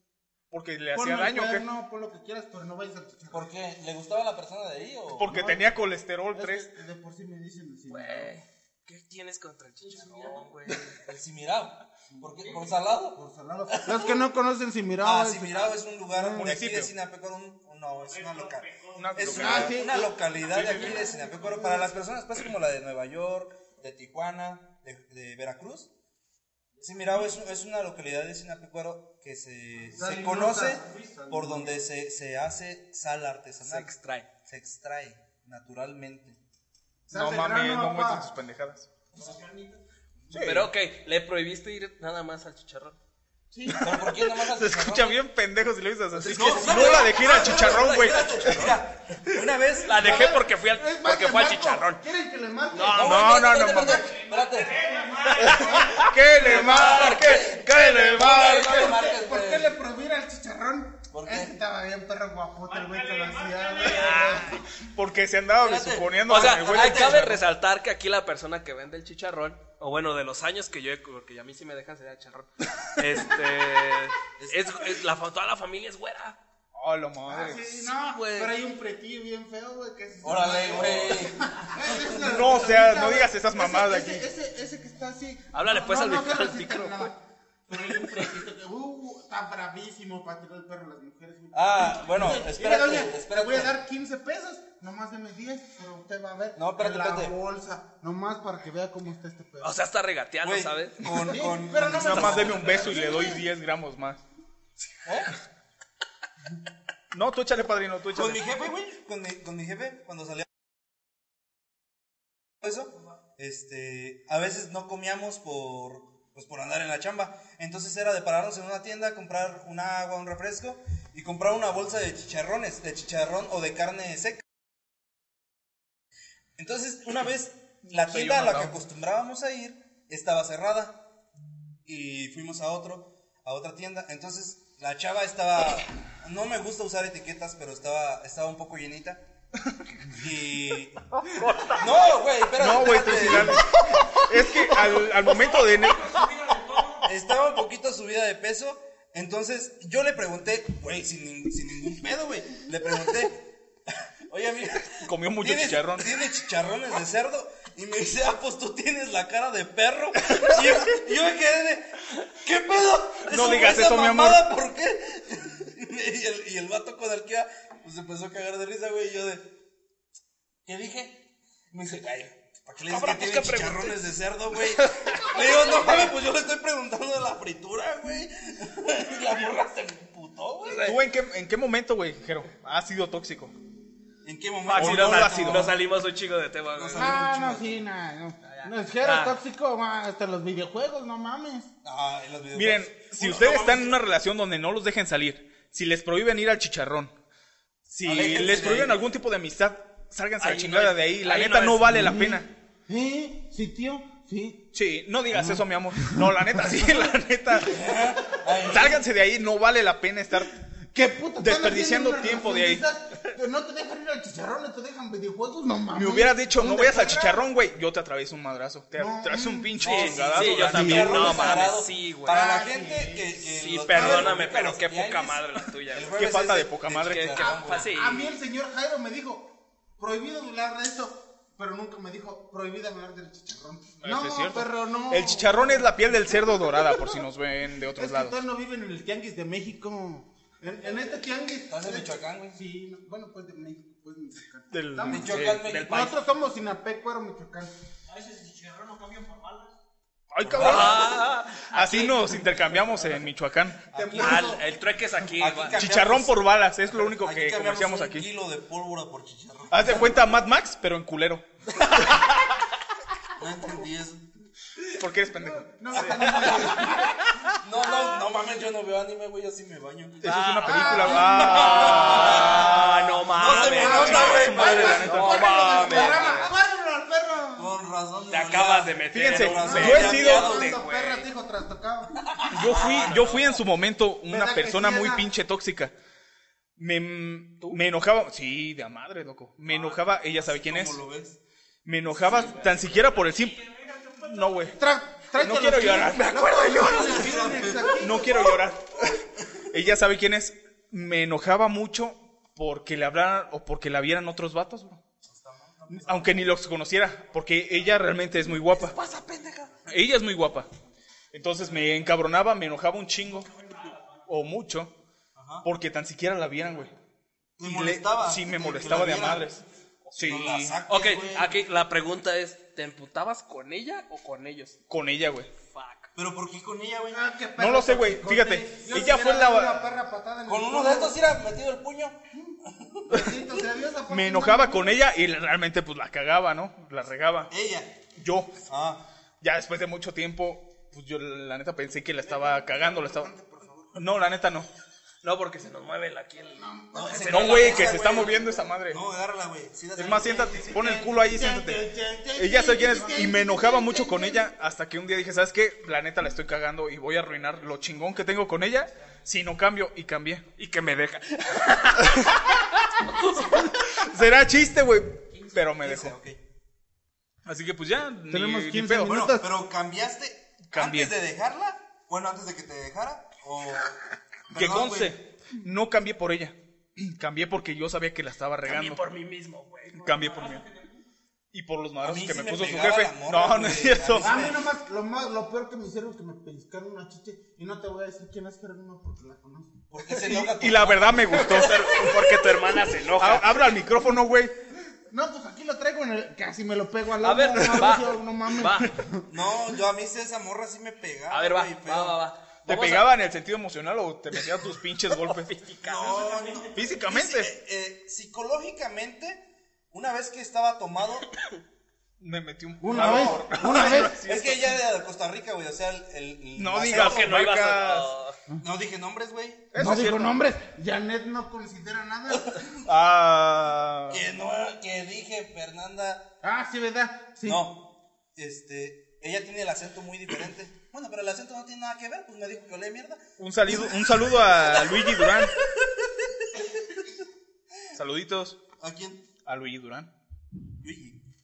Porque le Ponme hacía el daño. ¿qué? cuerno, pon lo que quieras, pero no vayas al chicharrón. ¿Por qué? ¿Le gustaba la persona de ahí o...? Porque tenía colesterol Es 3. que de por sí me dicen así. Güey, ¿Qué tienes contra el chicharrón, güey? El Simirao. ¿Por qué? ¿Por salado? Por salado. Los que no conocen Simirao. ah, es- Simirao es un lugar de aquí municipio. de Sinapecuaro, un- no, es una local. Una Es una, Ah, localidad. sí. una localidad de aquí de Sinapecuaro para las personas pues como la de Nueva York, de Tijuana, de, de Veracruz. Simirao es, es una localidad de Sinapecuaro que se, Se se alimenta. conoce por donde se, se hace sal Se artesanal. extrae. Se extrae naturalmente. Se No hace mames, grano, no papá. muestren sus pendejadas. Pero ok, le prohibiste ir nada más al chicharrón. ¿Pero por qué nomás al Se escucha chicharrón? bien pendejo si lo dices así. No, sí, No la dejé ir al chicharrón, güey. Mira, una vez... La dejé porque fui al, Es más, porque fue le al marco. chicharrón. ¿Quieren que le marque? No, güey, no, espérate, no, espérate, espérate. Que le marque, que le le marque. marques, ¿Por güey. qué le prohibir al chicharrón? ¿Por Es qué? que estaba bien perro guapote el güey que lo hacía. Ah. güey. Porque se andaba Espérate. suponiendo O sea, que me huele ahí cabe chicharrón. resaltar que aquí la persona que vende el chicharrón, o bueno, de los años que yo he, porque a mí sí me dejan ser el chicharrón, este, es, es- la, fa- toda la familia es güera. Oh, la madre. Sí, no, güey. pero hay un pretillo bien feo, güey, que es... Órale, güey. Ese es la- No, o sea, no digas esas Ese- mamadas ese, aquí. Ese, ese, que está así. Háblale, pues, al mic- quiero al decirte micro, nada. güey. Pero hay un pretito que, uh, está bravísimo para tirar el perro a las mujeres, güey. Ah, bueno, Dice, espérate, "Mire, doña, espérate. Le voy a dar 15 pesos, nomás deme 10, pero usted va a ver. No, espérate, en la espérate. bolsa, nomás para que vea cómo está este pedo. O sea, está regateando, Güey, ¿sabes? Con, Sí, con, pero no me Nada más deme un beso y le doy 10 gramos más. ¿Eh? No, tú échale, padrino, tú échale. Con mi jefe, güey. Con mi, con mi jefe, cuando salía. Eso. Este. A veces no comíamos por. Pues por andar en la chamba. Entonces era de pararnos en una tienda, comprar un agua, un refresco. Y comprar una bolsa de chicharrones. De chicharrón o de carne seca. Entonces, una vez. La Sí, tienda a yo la no que hablaba. acostumbrábamos a ir estaba cerrada. y fuimos a otro, a otra tienda. Entonces, la chava estaba, no me gusta usar etiquetas, pero estaba, estaba un poco llenita. Y... No, güey, espérate. No, güey, espérate. tú sí dale. Es que al, al momento de... ne- Estaba un poquito subida de peso. Entonces, yo le pregunté, güey, sin, nin- sin ningún pedo, güey. Le pregunté, oye, amiga, Comió mucho ¿tienes- chicharrón. ¿Tienes chicharrones de cerdo? Y me dice, ah, pues tú tienes la cara de perro. Y yo, yo me quedé de, ¿qué pedo? No fue digas esa eso, mi amor. mamada, ¿Por qué? Y el, y el vato con el que iba, pues se empezó a cagar de risa, güey. Y yo de, ¿qué dije? Y me dice, ay, ¿para qué le dices Cabrón, que tiene pues, ¿qué pregunté? chicharrones de cerdo, güey? Le digo, no mames, pues yo le estoy preguntando de la fritura, güey. Y la morra se emputó, güey. ¿Tú en qué, en qué momento, güey, Jero? ¿Has sido tóxico? ¿En qué momento? Maxi, Olor nos, a sal- ácido. nos salimos un chico de tema, güey. Ah, no, sí, nada. No, no es que Ah. era tóxico, ma, hasta los videojuegos, no mames. Ah, en los videojuegos. Miren, si Uno, ustedes no están mames, en una relación donde no los dejen salir, si les prohíben ir al chicharrón, si Aléjense les de prohíben ahí. algún tipo de amistad, sálganse a la Ahí no chingada es. de ahí. La Ahí neta no no, es. vale la pena. Mm. Sí, sí, tío, sí. Sí, no digas eso, mi amor. No, la neta, sí, la neta. Sálganse de ahí, no vale la pena estar. ¿Qué puta? están haciendo Desperdiciando una tiempo de ahí. relación de esas? Pero No te dejan ir al chicharrón, no te dejan videojuegos, no mames. Me hubieras dicho, no ¿Dónde vayas al perra? chicharrón, güey. Yo te atravieso un madrazo. Te No, atravieso un pinche sí, sí, chingadazo. sí, yo la neta. también, perro no, mames, descarado. sí, güey. Para la Ah, gente que, que Sí, los- perdóname, ah, pero los qué poca tianguis, madre la tuya, el güey. jueves falta es de poca madre. chicharrón, Qué güey. fácil. A mí el señor Jairo me dijo, prohibido hablar de esto, pero nunca me dijo, prohibido hablar del chicharrón. Eso No, Ah, es cierto. perro, no. El chicharrón es la piel del cerdo dorada, por si nos ven de Es otros que lados. ustedes no viven en el tianguis de México. En, en este tianguis. Estás en Michoacán, güey. Sí, no, bueno, pues de México, pues Michoacán. Del- Estamos- Michoacán, sí, México. del país. Nosotros somos Sinapecuaro, Michoacán. A veces el chicharrón no cambian por malas. Ay, cabrón. Ah, Así nos intercambiamos en Michoacán. Te Aquí- muerdo. Al- el trueque es aquí, Aquí va. ca- Chicharrón por balas, es lo único Aquí que cambiamos comerciamos un aquí. kilo de pólvora por chicharrón. Haz de cuenta Mad Max, pero en culero. No entendí eso. Porque eres pendejo. No, No, no, no mames, yo no veo anime, güey, yo sí me baño. Eso es una película. Ah, Ah, no mames. se me nota, güey, madre, la neta. No no, mames. programa, ¡Córrelo al perro! Con razón. Te acabas de meter. Fíjense, en un yo he vergazo sido- de Tanto güey. perra, te dijo trastocado. Yo fui, yo fui en su momento una ¿Verdad que persona sí muy era? pinche tóxica. Me, me enojaba, sí, de a madre, loco. Me enojaba, ella sabe quién es. Ah. ¿Cómo lo ves? Me enojaba tan siquiera por el simple. No, güey. Tra- tráete No quiero los llorar, me acuerdo yo. chiles aquí. No quiero llorar. Ella sabe quién es. Me enojaba mucho porque le hablaran o porque la vieran otros vatos, bro. Aunque ni los conociera, porque ella realmente es muy guapa. Ella es muy guapa. Entonces me encabronaba, me enojaba un chingo o mucho porque tan siquiera la vieran, güey. ¿Te Y le- molestaba? Sí, me Que- que molestaba la de a vieran. madres. Sí. No la saques, Ok, güey. aquí la pregunta es, ¿te emputabas con ella o con ellos? Con ella, güey. Fuck. Pero ¿por qué con ella, güey? Ah, qué No lo sé, güey, perro, fíjate, chicote. Yo ella si hubiera fue la- dado una perra patada en el Con uno culo. de estos, mira, metido el puño. Bendito sea Dios, aparte Me no- enojaba con ella y realmente pues la cagaba, ¿no? La regaba. Ella. Yo. Ah. ya después de mucho tiempo, pues yo la neta pensé que la estaba cagando, la estaba... No, la neta no. No, porque se nos mueve la aquí el... No, se No, me güey, la que mesa, se está güey. moviendo esa madre. No, agárrala, güey. Sí, la Es más, siéntate, pon el culo ahí, siéntate. Ella sabe quién es, y me enojaba mucho con ella hasta que un día dije, ¿sabes qué? La neta la estoy cagando y voy a arruinar lo chingón que tengo con ella si no cambio y cambié. Y que me deja. Será chiste, güey, pero me Ese, dejó. ok. Así que pues ya, ni- Tenemos ni 15 pedo. minutos. Bueno, pero cambiaste Cambié. antes de dejarla, bueno, antes de que te dejara, o... Que Perdón, güey. conste, no cambié por ella. Cambié porque yo sabía que la estaba regando. También por mí mismo, güey. Cambié por mí. Y por los A madrazos mí que sí me me puso su pegaba jefe. la morra, No, no güey. es cierto. A A mí nomás, lo, más, lo peor que me hicieron que me pescaron una chiche y no te voy a decir quién es Jerónimo porque la conozco. ¿Por qué se enoja tu Y la verdad me gustó. Porque tu hermana se Ha- enoja. Habla al micrófono, güey. No, pues aquí lo traigo en el... Casi me lo pego al lado. A ver, no, va, Mauricio, no mames. va, No, yo a mí sí, esa morra sí me pegaba. a ver, va, güey, pero- va, va, va. ¿Te Vamos a- pegaba en el sentido emocional o te metía tus pinches golpes? Físicamente. Físi- eh, eh, psicológicamente, una vez que estaba tomado, Me metí un Una Ah, vez, por- una no, vez. no es cierto. es que ella era de Costa Rica, güey. O sea, el. el- el No macero- digas que no ibas a... Vacas. No dije nombres, güey. Eso no digo es cierto. nombres. Janet no considera nada. Ah. Que no, que dije Fernanda. Ah, sí, ¿verdad? Sí. No. Este. Ella tiene el acento muy diferente. Bueno, pero el acento no tiene nada que ver, pues me dijo que olé mierda. Pues, Un, salido, un saludo a Luigi Durán. Saluditos ¿A quién? a Luigi Durán. Luigi.